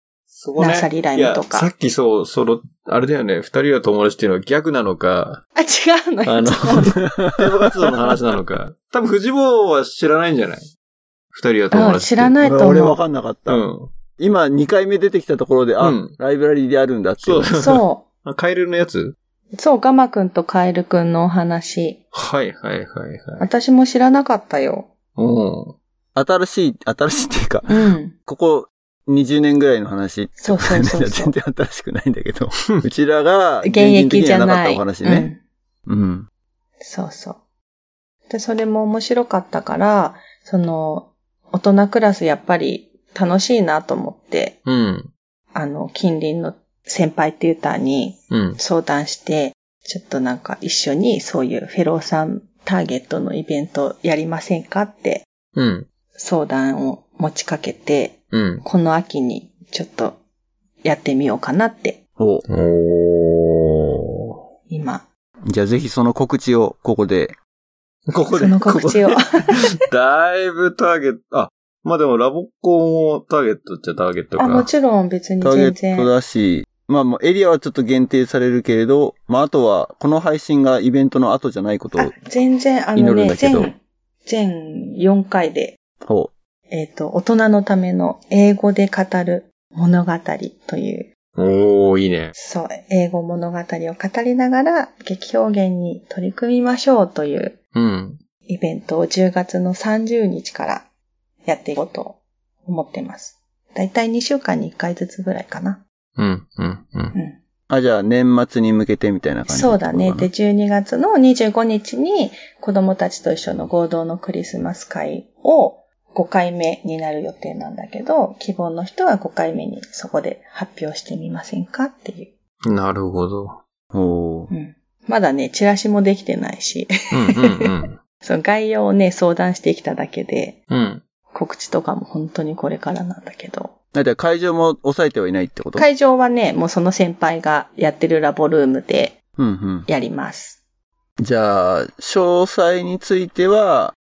そナーサリーライムとかいやさっきそう、その、あれだよね、二人は友達っていうのは逆なのか、あ、違うのあよ。 の、 違うテーマ活動の話なのか。多分、藤坊は知らないんじゃない二人は友達のって。あ知らないと俺俺思わう。かんなかった。うん。今2回目出てきたところで、あ、うんライブラリーであるんだって。そうそうそう。そあカエルのやつう。そう、ガマくんとカエルくんのお話。はいはいはいはい。私も知らなかったよ。うん。新しい、新しいっていうか、うん。ここ20年ぐらいの話。そうそうそうそう全然新しく ないんだけど。うちらが、現役じゃない。現人的にはなかったお話ね。うんうん。そうそう。で、それも面白かったから、その、大人クラスやっぱり楽しいなと思って、うん。あの、近隣の先輩テューターにうん。相談して、ちょっとなんか一緒にそういうフェローさんターゲットのイベントやりませんかってうん。相談を持ちかけて、うん。この秋にちょっとやってみようかなっておお今、じゃあぜひその告知をここで。ー。ここその告知を。ここでだいぶターゲット、あ、まあでもラボっ子もターゲットっちゃターゲットか。あ、もちろん別にターゲ全ット然。だし、まあもうエリアはちょっと限定されるけれど、まああとはこの配信がイベントの後じゃないことあ、全然、あの祈るんねだ、けど全、全4回で、を。えっ、と、大人のための英語で語る物語というおー、いいね。そう、英語物語を語りながら、劇表現に取り組みましょうといううん。イベントを10月の30日からやっていこうと思ってます。だいたい2週間に1回ずつぐらいかな。うん、うん、うん。うん。あ、じゃあ年末に向けてみたいな感じそうだね。ってで、12月の25日に子供たちと一緒の合同のクリスマス会を5回目になる予定なんだけど、希望の人は5回目にそこで発表してみませんかっていう。なるほど。ことかなおーうん。まだね、チラシもできてないし。 うん、うん、その概要をね、相談してきただけで、うん。うん。告知とかも本当にこれからなんだけど。だって会場も抑えてはいないってこと会場はね、もうその先輩がやってるラボルームでうんうん。やります。じゃあ、詳細については、